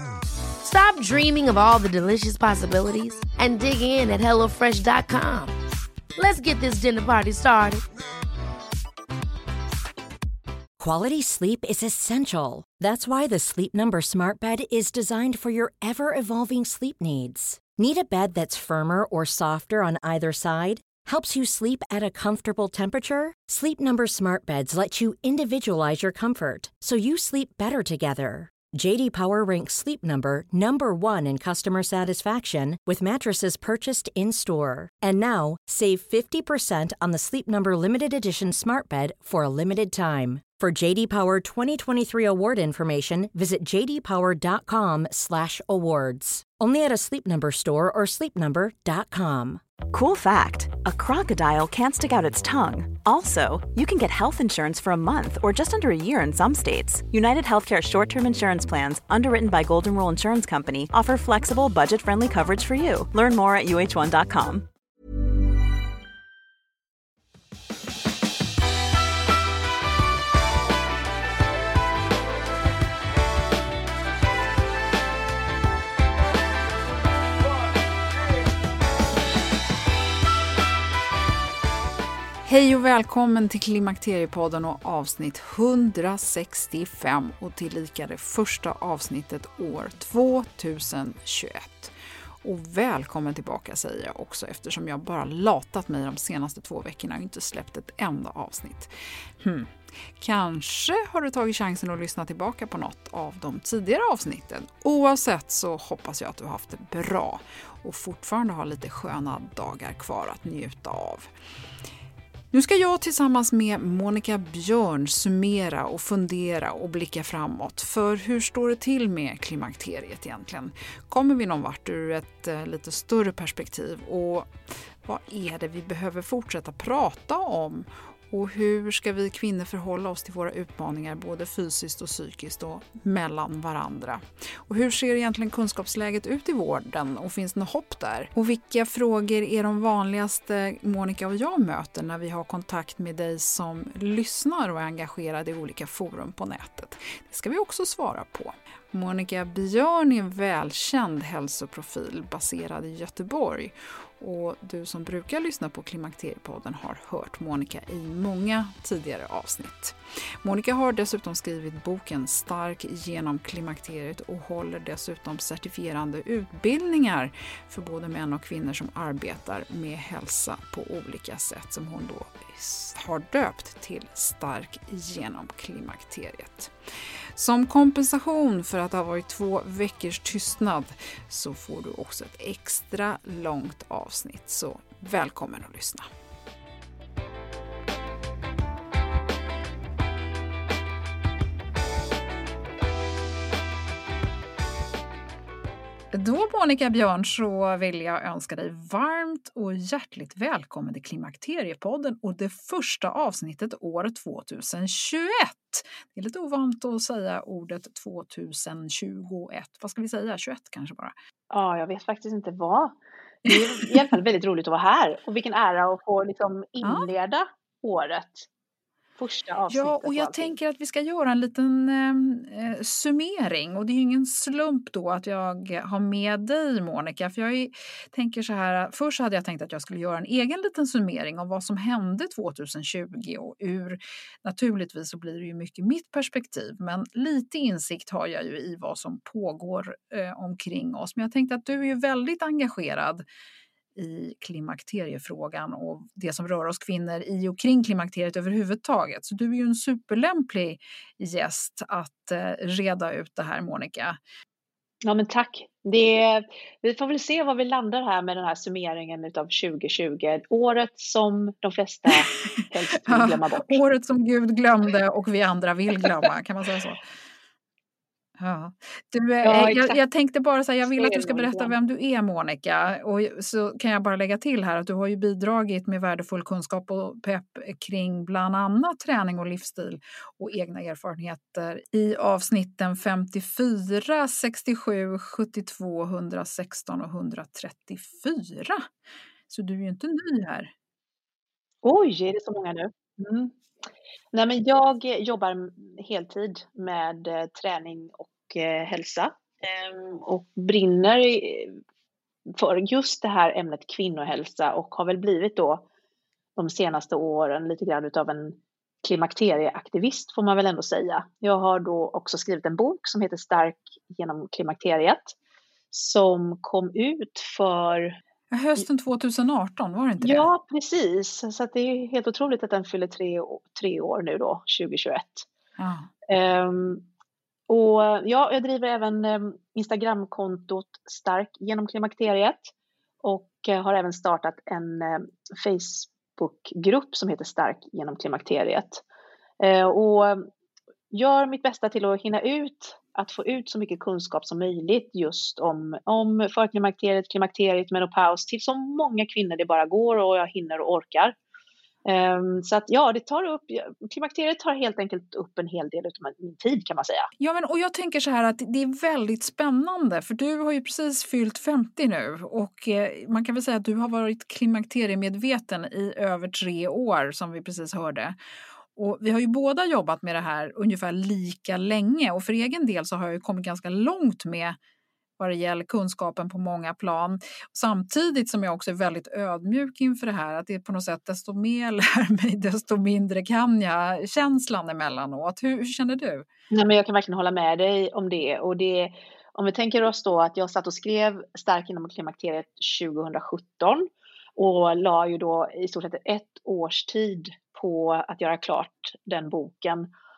Stop dreaming of all the delicious possibilities and dig in at HelloFresh.com. Let's get this dinner party started. Quality sleep is essential. That's why the Sleep Number Smart Bed is designed for your ever evolving sleep needs. Need a bed that's firmer or softer on either side? Helps you sleep at a comfortable temperature? Sleep Number Smart Beds let you individualize your comfort so you sleep better together. JD Power ranks Sleep Number number 1 in customer satisfaction with mattresses purchased in-store. And now, save 50% on the Sleep Number limited edition Smart Bed for a limited time. For JD Power 2023 award information, visit jdpower.com/awards. Only at a Sleep Number store or sleepnumber.com. Cool fact a crocodile can't stick out its tongue. Also, you can get health insurance for a month or just under a year in some states. United Healthcare short term insurance plans, underwritten by Golden Rule Insurance Company, offer flexible, budget friendly coverage for you. Learn more at uh1.com. Hej och välkommen till Klimakteriepodden och avsnitt 165 och tillika det första avsnittet år 2021. Och välkommen tillbaka säger jag också eftersom jag bara latat mig de senaste två veckorna och inte släppt ett enda avsnitt. Hmm. Kanske har du tagit chansen att lyssna tillbaka på något av de tidigare avsnitten. Oavsett så hoppas jag att du har haft det bra och fortfarande har lite sköna dagar kvar att njuta av. Nu ska jag tillsammans med Monica Björn summera och fundera och blicka framåt. För hur står det till med klimakteriet egentligen? Kommer vi någon vart ur ett eh, lite större perspektiv? Och vad är det vi behöver fortsätta prata om? Och hur ska vi kvinnor förhålla oss till våra utmaningar både fysiskt och psykiskt och mellan varandra? Och hur ser egentligen kunskapsläget ut i vården och finns det något hopp där? Och vilka frågor är de vanligaste Monica och jag möter när vi har kontakt med dig som lyssnar och är engagerad i olika forum på nätet? Det ska vi också svara på. Monica Björn är en välkänd hälsoprofil baserad i Göteborg och du som brukar lyssna på Klimakteriepodden har hört Monica i många tidigare avsnitt. Monica har dessutom skrivit boken Stark genom klimakteriet och håller dessutom certifierande utbildningar för både män och kvinnor som arbetar med hälsa på olika sätt som hon då har döpt till Stark genom klimakteriet. Som kompensation för att det har varit två veckors tystnad så får du också ett extra långt avsnitt. Så välkommen att lyssna. Då Monica Björn så vill jag önska dig varmt och hjärtligt välkommen till Klimakteriepodden och det första avsnittet år 2021. Det är lite ovant att säga ordet 2021. Vad ska vi säga? 21 kanske bara? Ja, jag vet faktiskt inte vad. Det är i alla fall väldigt roligt att vara här och vilken ära att få liksom inleda ja. året första avsnittet. Ja, och jag och tänker att vi ska göra en liten eh, eh, summering och det är ju ingen slump då att jag har med dig Monica, för jag är, tänker så här, först hade jag tänkt att jag skulle göra en egen liten summering av vad som hände 2020 och ur, naturligtvis så blir det ju mycket mitt perspektiv, men lite insikt har jag ju i vad som pågår eh, omkring oss. Men jag tänkte att du är ju väldigt engagerad i klimakteriefrågan och det som rör oss kvinnor i och kring klimakteriet överhuvudtaget. Så du är ju en superlämplig gäst att eh, reda ut det här, Monica. Ja, men tack. Det, vi får väl se var vi landar här med den här summeringen av 2020. Året som de flesta helst vill glömma bort. året som Gud glömde och vi andra vill glömma, kan man säga så? Ja. Du, eh, ja, jag, jag, tänkte bara så här, jag vill att du ska berätta vem du är Monica. Och så kan jag bara lägga till här att du har ju bidragit med värdefull kunskap och pepp kring bland annat träning och livsstil och egna erfarenheter i avsnitten 54, 67, 72, 116 och 134. Så du är ju inte ny här. Oj, är det så många nu? Mm. Nej, men jag jobbar heltid med eh, träning och eh, hälsa ehm, och brinner för just det här ämnet kvinnohälsa och har väl blivit då de senaste åren lite grann utav en klimakterieaktivist får man väl ändå säga. Jag har då också skrivit en bok som heter Stark genom klimakteriet som kom ut för Hösten 2018, var det inte det? Ja, precis. Så det är helt otroligt att den fyller tre, tre år nu då, 2021. Ja. Um, och ja, jag driver även um, Instagramkontot Stark genom klimakteriet och uh, har även startat en uh, Facebookgrupp som heter Stark genom klimakteriet. Uh, och gör mitt bästa till att hinna ut att få ut så mycket kunskap som möjligt just om, om förklimakteriet, klimakteriet, menopaus till så många kvinnor det bara går och jag hinner och orkar. Um, så att ja, det tar upp, klimakteriet tar helt enkelt upp en hel del av min tid kan man säga. Ja, men och jag tänker så här att det är väldigt spännande för du har ju precis fyllt 50 nu och eh, man kan väl säga att du har varit klimakteriemedveten i över tre år som vi precis hörde. Och vi har ju båda jobbat med det här ungefär lika länge och för egen del så har jag kommit ganska långt med vad det gäller kunskapen på många plan. Samtidigt som jag också är väldigt ödmjuk inför det här, att det är på något sätt desto mer jag lär mig, desto mindre kan jag känslan emellanåt. Hur, hur känner du? Nej, men jag kan verkligen hålla med dig om det. Och det om vi tänker oss då att jag satt och skrev Stark inom klimakteriet 2017 och la ju då i stort sett ett års tid på att göra klart den boken.